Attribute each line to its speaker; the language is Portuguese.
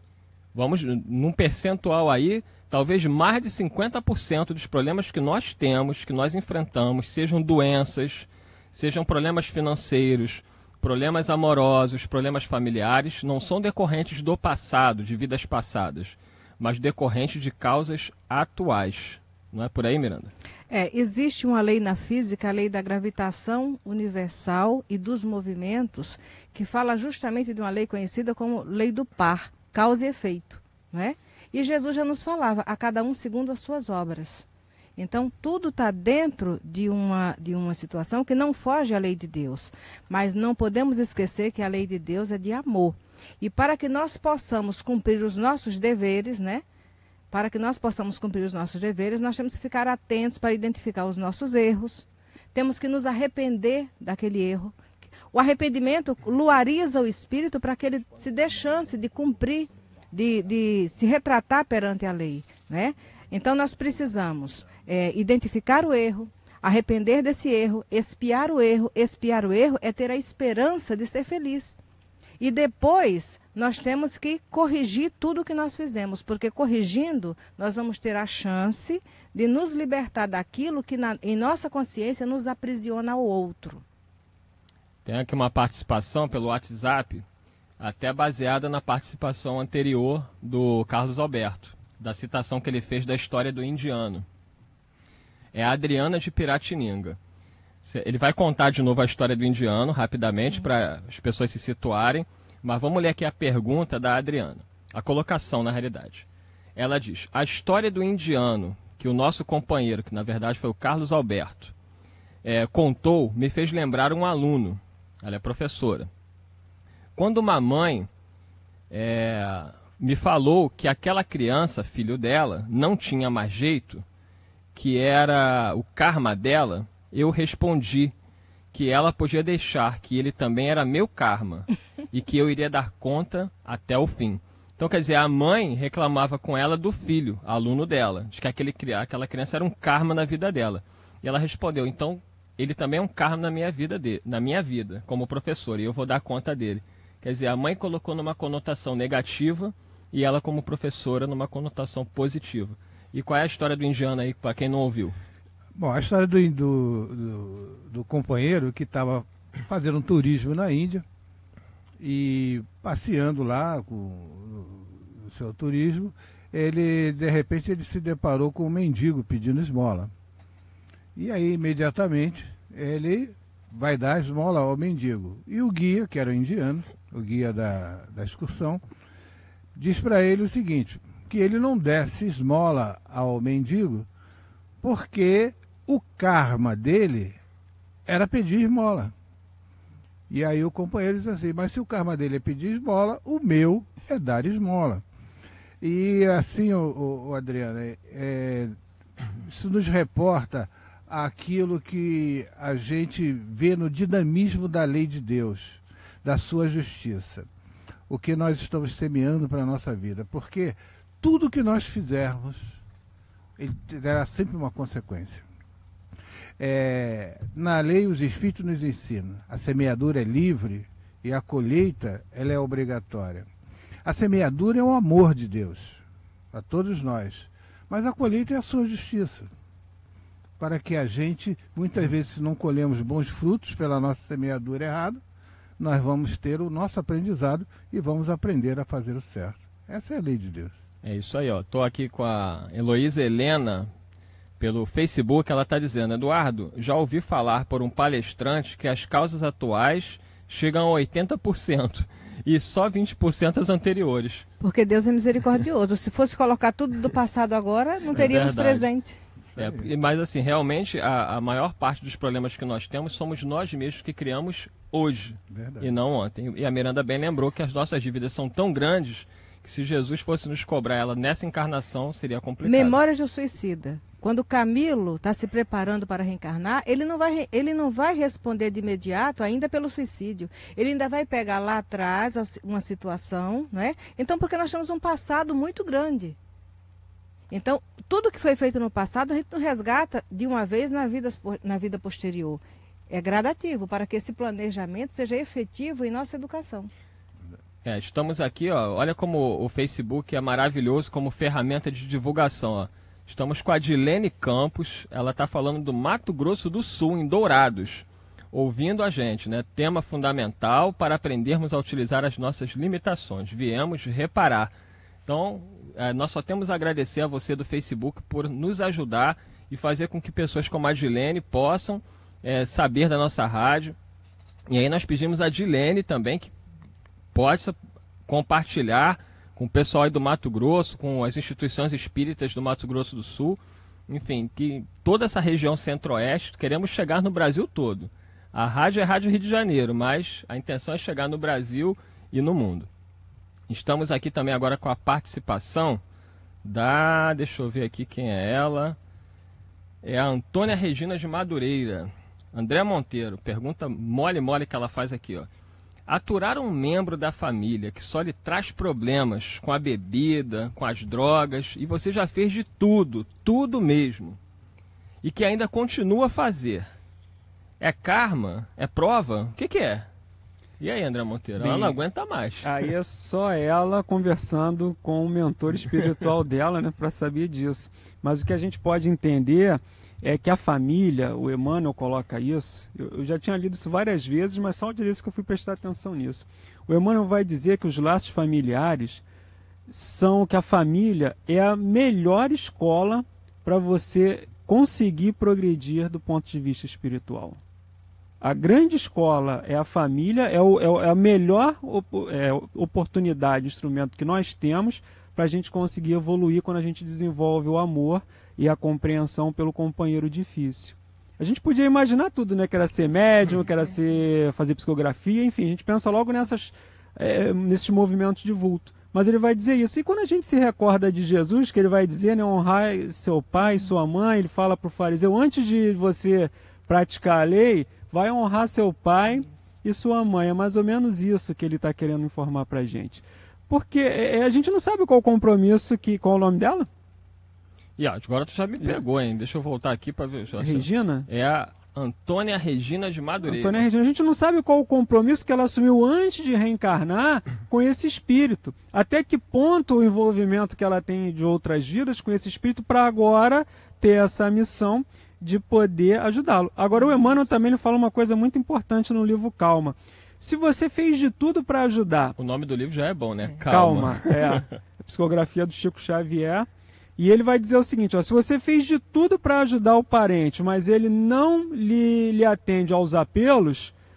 Speaker 1: Vamos num percentual aí, talvez mais de 50% dos problemas que nós temos, que nós enfrentamos, sejam doenças, sejam problemas financeiros, problemas amorosos, problemas familiares, não são decorrentes do passado, de vidas passadas, mas decorrentes de causas atuais. Não é por aí, Miranda?
Speaker 2: É, existe uma lei na física, a lei da gravitação universal e dos movimentos, que fala justamente de uma lei conhecida como lei do par, causa e efeito, não é? E Jesus já nos falava, a cada um segundo as suas obras. Então, tudo está dentro de uma, de uma situação que não foge à lei de Deus. Mas não podemos esquecer que a lei de Deus é de amor. E para que nós possamos cumprir os nossos deveres, né? Para que nós possamos cumprir os nossos deveres, nós temos que ficar atentos para identificar os nossos erros. Temos que nos arrepender daquele erro. O arrependimento luariza o espírito para que ele se dê chance de cumprir, de, de se retratar perante a lei. Né? Então, nós precisamos é, identificar o erro, arrepender desse erro, espiar o erro. Espiar o erro é ter a esperança de ser feliz. E depois nós temos que corrigir tudo o que nós fizemos, porque corrigindo nós vamos ter a chance de nos libertar daquilo que na, em nossa consciência nos aprisiona ao outro.
Speaker 1: Tem aqui uma participação pelo WhatsApp, até baseada na participação anterior do Carlos Alberto, da citação que ele fez da história do indiano. É a Adriana de Piratininga. Ele vai contar de novo a história do indiano, rapidamente, para as pessoas se situarem. Mas vamos ler aqui a pergunta da Adriana. A colocação, na realidade. Ela diz: A história do indiano, que o nosso companheiro, que na verdade foi o Carlos Alberto, é, contou, me fez lembrar um aluno. Ela é professora. Quando uma mãe é, me falou que aquela criança, filho dela, não tinha mais jeito, que era o karma dela, eu respondi que ela podia deixar que ele também era meu karma e que eu iria dar conta até o fim. Então, quer dizer, a mãe reclamava com ela do filho, aluno dela, de que aquele, aquela criança era um karma na vida dela. E ela respondeu: então, ele também é um karma na minha vida, na minha vida como professor, e eu vou dar conta dele. Quer dizer, a mãe colocou numa conotação negativa e ela, como professora, numa conotação positiva. E qual é a história do indiano aí, para quem não ouviu?
Speaker 3: Bom, a história do, do, do, do companheiro que estava fazendo um turismo na Índia E passeando lá com o seu turismo, ele de repente ele se deparou com um mendigo pedindo esmola. E aí imediatamente ele vai dar esmola ao mendigo. E o guia, que era o indiano, o guia da, da excursão, diz para ele o seguinte, que ele não desse esmola ao mendigo, porque o karma dele era pedir esmola. E aí o companheiro diz assim, mas se o karma dele é pedir esmola, o meu é dar esmola. E assim, o, o, o Adriano, é, é, isso nos reporta aquilo que a gente vê no dinamismo da lei de Deus, da sua justiça. O que nós estamos semeando para a nossa vida. Porque tudo que nós fizermos, ele terá sempre uma consequência. É, na lei, os Espíritos nos ensinam: a semeadura é livre e a colheita ela é obrigatória. A semeadura é o amor de Deus a todos nós, mas a colheita é a sua justiça. Para que a gente, muitas vezes, se não colhemos bons frutos pela nossa semeadura errada, nós vamos ter o nosso aprendizado e vamos aprender a fazer o certo. Essa é a lei de Deus.
Speaker 1: É isso aí, ó. Tô aqui com a Heloísa Helena pelo Facebook, ela está dizendo, Eduardo, já ouvi falar por um palestrante que as causas atuais chegam a 80% e só 20% as anteriores.
Speaker 2: Porque Deus é misericordioso. Se fosse colocar tudo do passado agora, não teríamos
Speaker 1: É
Speaker 2: presente.
Speaker 1: É, mas assim, realmente a, a maior parte dos problemas que nós temos somos nós mesmos que criamos hoje
Speaker 3: Verdade.
Speaker 1: e não ontem. E a Miranda bem lembrou que as nossas dívidas são tão grandes que se Jesus fosse nos cobrar ela nessa encarnação seria complicado.
Speaker 2: Memórias do suicida. Quando o Camilo está se preparando para reencarnar, ele não, vai, ele não vai responder de imediato ainda pelo suicídio. Ele ainda vai pegar lá atrás uma situação, né? Então, porque nós temos um passado muito grande. Então, tudo que foi feito no passado, a gente não resgata de uma vez na vida, na vida posterior. É gradativo para que esse planejamento seja efetivo em nossa educação.
Speaker 1: É, estamos aqui, ó. Olha como o Facebook é maravilhoso como ferramenta de divulgação, ó. Estamos com a Dilene Campos, ela está falando do Mato Grosso do Sul, em Dourados, ouvindo a gente, né? Tema fundamental para aprendermos a utilizar as nossas limitações. Viemos reparar. Então, nós só temos a agradecer a você do Facebook por nos ajudar e fazer com que pessoas como a Dilene possam eh, saber da nossa rádio. E aí nós pedimos a Dilene também que possa compartilhar com o pessoal do Mato Grosso, com as instituições espíritas do Mato Grosso do Sul, enfim, que toda essa região centro-oeste, queremos chegar no Brasil todo. A rádio é Rádio Rio de Janeiro, mas a intenção é chegar no Brasil e no mundo. Estamos aqui também agora com a participação da. Deixa eu ver aqui quem é ela. É a Antônia Regina de Madureira. André Monteiro, pergunta mole mole que ela faz aqui, ó. Aturar um membro da família que só lhe traz problemas com a bebida, com as drogas, e você já fez de tudo, tudo mesmo, e que ainda continua a fazer. É karma? É prova? O que, que é? E aí, André Monteiro? ela
Speaker 4: Bem,
Speaker 1: não aguenta mais.
Speaker 4: Aí é só ela conversando com o mentor espiritual dela, né, para saber disso. Mas o que a gente pode entender é que a família, o Emmanuel coloca isso, eu, já tinha lido isso várias vezes, mas só de isso que eu fui prestar atenção nisso. O Emmanuel vai dizer que os laços familiares são que a família é a melhor escola para você conseguir progredir do ponto de vista espiritual. A grande escola é a família, é, o- é é a melhor é, oportunidade, instrumento que nós temos para a gente conseguir evoluir quando a gente desenvolve o amor e a compreensão pelo companheiro difícil. A gente podia imaginar tudo, né? Que era ser médium, que era ser fazer psicografia, enfim, a gente pensa logo nessas, é, nesses movimentos de vulto. Mas ele vai dizer isso. E quando a gente se recorda de Jesus, que ele vai dizer, né, honrar seu pai, sua mãe, ele fala para o fariseu, antes de você praticar a lei, vai honrar seu pai e sua mãe. É mais ou menos isso que ele está querendo informar para a gente. Porque é, a gente não sabe qual o compromisso que. Qual o nome dela?
Speaker 1: E agora tu já me pegou, hein? Deixa eu voltar aqui para ver.
Speaker 4: Regina?
Speaker 1: É a Antônia Regina de Madureira.
Speaker 4: Antônia Regina, a gente não sabe qual o compromisso que ela assumiu antes de reencarnar com esse espírito. Até que ponto o envolvimento que ela tem de outras vidas com esse espírito para agora ter essa missão de poder ajudá-lo. Agora o Emmanuel também ele fala uma coisa muito importante no livro Calma. Se você fez de tudo para ajudar.
Speaker 1: O nome do livro já é bom, né?
Speaker 4: Calma. é. A psicografia do Chico Xavier. E ele vai dizer o seguinte: ó, se você fez de tudo para ajudar o parente, mas ele não lhe, lhe atende aos apelos,